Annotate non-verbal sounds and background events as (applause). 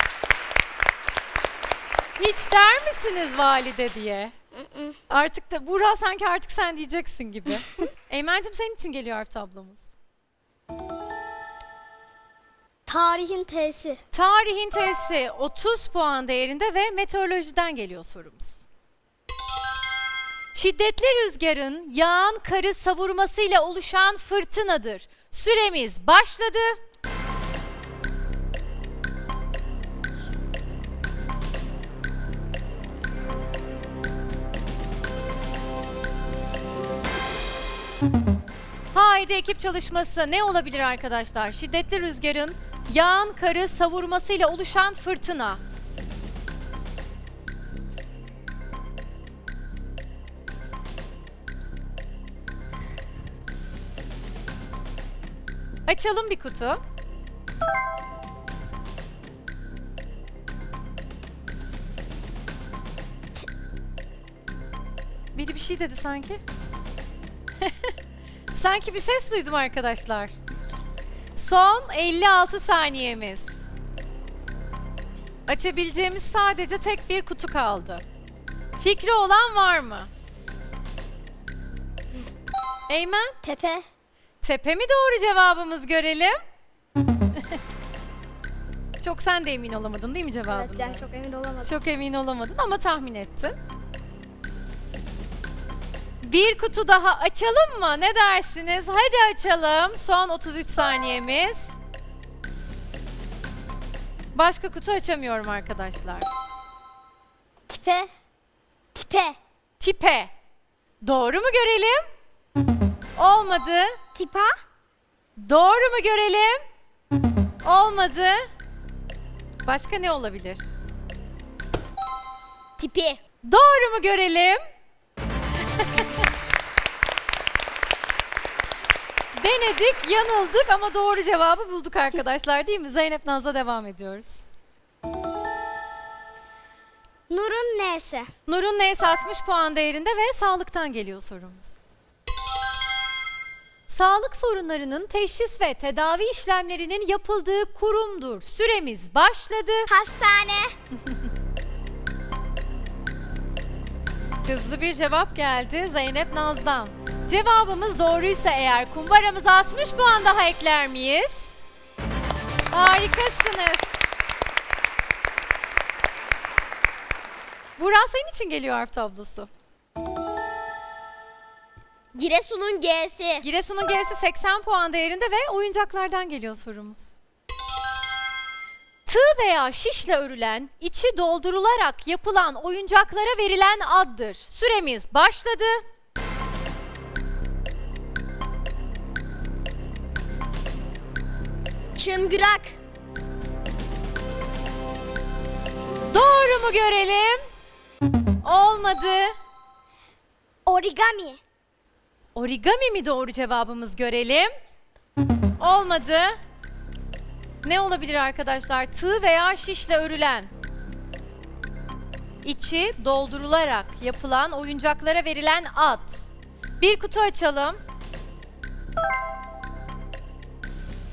Hiç der misiniz valide diye? Artık da Buğra sanki artık sen diyeceksin gibi. (laughs) Eymen'cim senin için geliyor harf tablomuz. Tarihin T'si. Tarihin T'si 30 puan değerinde ve meteorolojiden geliyor sorumuz. Şiddetli rüzgarın yağan karı savurmasıyla oluşan fırtınadır. Süremiz başladı. Haydi ekip çalışması ne olabilir arkadaşlar? Şiddetli rüzgarın yağan karı savurmasıyla oluşan fırtına. Açalım bir kutu. Biri bir şey dedi sanki. (laughs) Sanki bir ses duydum arkadaşlar. Son 56 saniyemiz. Açabileceğimiz sadece tek bir kutu kaldı. Fikri olan var mı? Eymen, Tepe. Tepe mi doğru cevabımız görelim? çok sen de emin olamadın değil mi cevabından? Evet yani çok emin olamadım. Çok emin olamadın ama tahmin ettin. Bir kutu daha açalım mı? Ne dersiniz? Hadi açalım. Son 33 saniyemiz. Başka kutu açamıyorum arkadaşlar. Tipe. Tipe. Tipe. Doğru mu görelim? Olmadı. Tipa. Doğru mu görelim? Olmadı. Başka ne olabilir? Tipi. Doğru mu görelim? (laughs) Denedik, yanıldık ama doğru cevabı bulduk arkadaşlar değil mi? Zeynep Naz'la devam ediyoruz. Nur'un N'si. Nur'un neyse 60 puan değerinde ve sağlıktan geliyor sorumuz. Sağlık sorunlarının teşhis ve tedavi işlemlerinin yapıldığı kurumdur. Süremiz başladı. Hastane. (laughs) Hızlı bir cevap geldi Zeynep Naz'dan. Cevabımız doğruysa eğer kumbaramıza 60 puan daha ekler miyiz? Harikasınız. Burak senin için geliyor harf tablosu. Giresun'un G'si. Giresun'un G'si 80 puan değerinde ve oyuncaklardan geliyor sorumuz. Tığ veya şişle örülen, içi doldurularak yapılan oyuncaklara verilen addır. Süremiz başladı. Çıngırak. Doğru mu görelim? Olmadı. Origami. Origami mi doğru cevabımız görelim? Olmadı. Ne olabilir arkadaşlar? Tığ veya şişle örülen. İçi doldurularak yapılan oyuncaklara verilen at. Bir kutu açalım.